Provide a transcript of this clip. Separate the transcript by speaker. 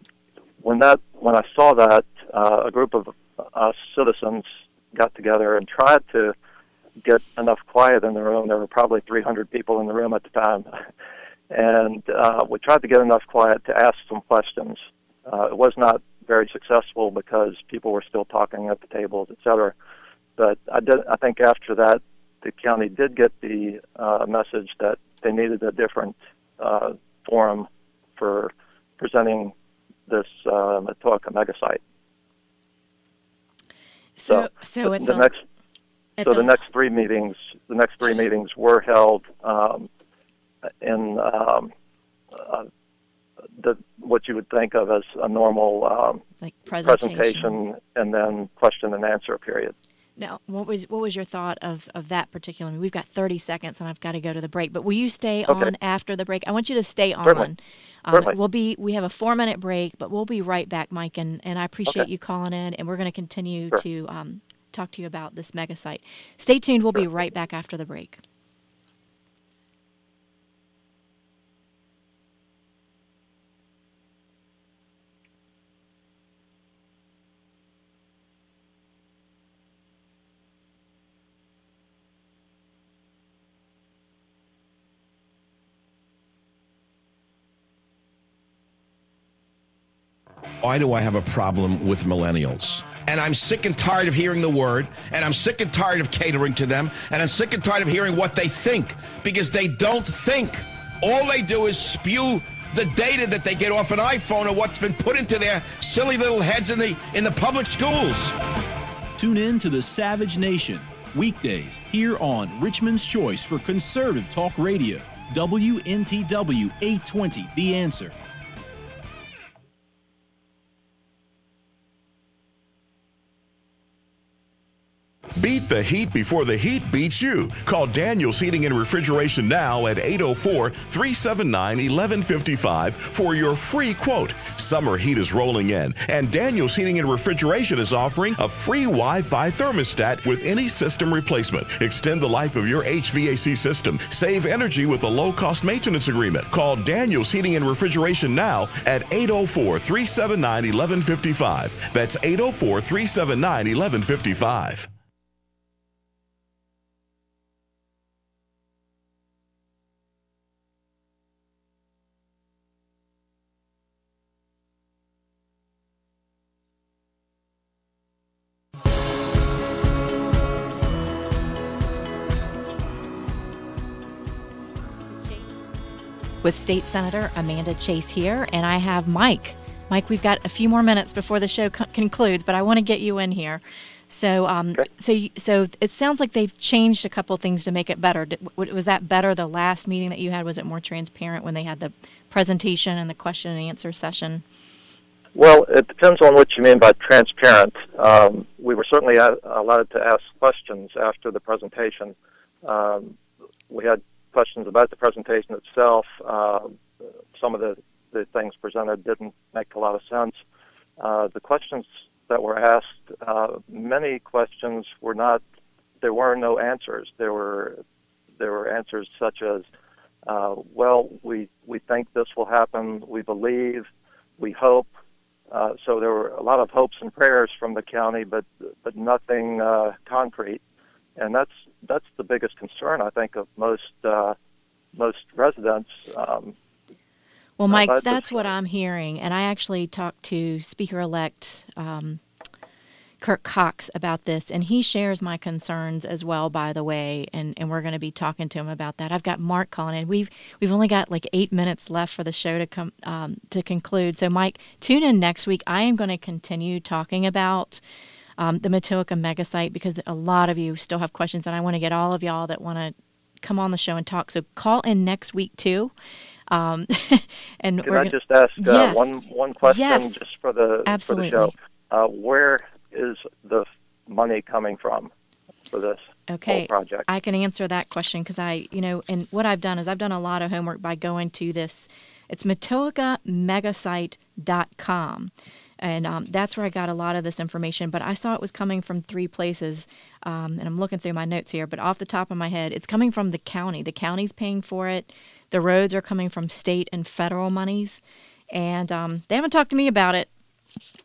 Speaker 1: when that when I saw that, uh, a group of us citizens got together and tried to get enough quiet in the room. There were probably 300 people in the room at the time, and uh, we tried to get enough quiet to ask some questions. Uh, it was not very successful because people were still talking at the tables, et cetera. But I did. I think after that, the county did get the uh, message that they needed a different uh, forum for presenting this uh, Matoaca mega site.
Speaker 2: So, so
Speaker 1: the, the next. So
Speaker 2: the-
Speaker 1: the next three meetings, the next three meetings were held um, in um, uh, the what you would think of as a normal um,
Speaker 2: like presentation.
Speaker 1: presentation, and then question and answer period.
Speaker 2: Now, what was what was your thought of, of that particular? I mean, we've got 30 seconds, and I've got to go to the break. But will you stay
Speaker 1: Okay.
Speaker 2: on after the break? I want you to stay on.
Speaker 1: Certainly.
Speaker 2: Um,
Speaker 1: Certainly.
Speaker 2: we'll be we have a four minute break, but we'll be right back, Mike. And, and I appreciate
Speaker 1: Okay.
Speaker 2: you calling in, and we're going to continue
Speaker 1: Sure.
Speaker 2: to um, talk to you about this mega site. Stay tuned. We'll be right back after the break.
Speaker 3: Why do I have a problem with millennials? And I'm sick and tired of hearing the word, and I'm sick and tired of catering to them, and I'm sick and tired of hearing what they think because they don't think. All they do is spew the data that they get off an iPhone or what's been put into their silly little heads in the in the public schools.
Speaker 4: Tune in to the Savage Nation weekdays here on Richmond's Choice for Conservative Talk Radio. WNTW 820 The Answer.
Speaker 5: The heat before the heat beats you. Call Daniels Heating and Refrigeration now at 804 379 1155 for your free quote. Summer heat is rolling in, and Daniels Heating and Refrigeration is offering a free Wi Fi thermostat with any system replacement. Extend the life of your HVAC system. Save energy with a low cost maintenance agreement. Call Daniels Heating and Refrigeration now at 804 379 1155. That's 804 379 1155.
Speaker 2: With State Senator Amanda Chase here, and I have Mike. Mike, we've got a few more minutes before the show co- concludes, but I want to get you in here. So, um, okay. so, you, so it sounds like they've changed a couple things to make it better. Did, was that better the last meeting that you had? Was it more transparent when they had the presentation and the question and answer session?
Speaker 1: Well, it depends on what you mean by transparent. Um, we were certainly allowed to ask questions after the presentation. Um, we had questions about the presentation itself. Uh, some of the, the things presented didn't make a lot of sense. Uh, the questions that were asked, uh, many questions were not, there were no answers. There were, there were answers such as, uh, well, we, we think this will happen, we believe, we hope. Uh, so there were a lot of hopes and prayers from the county, but but nothing uh, concrete and that's that's the biggest concern I think of most uh, most residents. Um,
Speaker 2: well, Mike, that's what I'm hearing, and I actually talked to Speaker-elect um, Kirk Cox about this, and he shares my concerns as well. By the way, and, and we're going to be talking to him about that. I've got Mark calling in. We've we've only got like eight minutes left for the show to come um, to conclude. So, Mike, tune in next week. I am going to continue talking about um, the Matoaca mega site because a lot of you still have questions, and I want to get all of y'all that want to come on the show and talk. So call in next week too. Um, and
Speaker 1: can I
Speaker 2: gonna,
Speaker 1: just ask uh,
Speaker 2: yes.
Speaker 1: one one question
Speaker 2: yes.
Speaker 1: just for the
Speaker 2: Absolutely.
Speaker 1: for the show? Uh, where is the money coming from for this
Speaker 2: okay.
Speaker 1: project?
Speaker 2: I can answer that question because I, you know, and what I've done is I've done a lot of homework by going to this. It's matoacamegasite.com and um, that's where I got a lot of this information. But I saw it was coming from three places, um, and I'm looking through my notes here. But off the top of my head, it's coming from the county. The county's paying for it. The roads are coming from state and federal monies, and um, they haven't talked to me about it.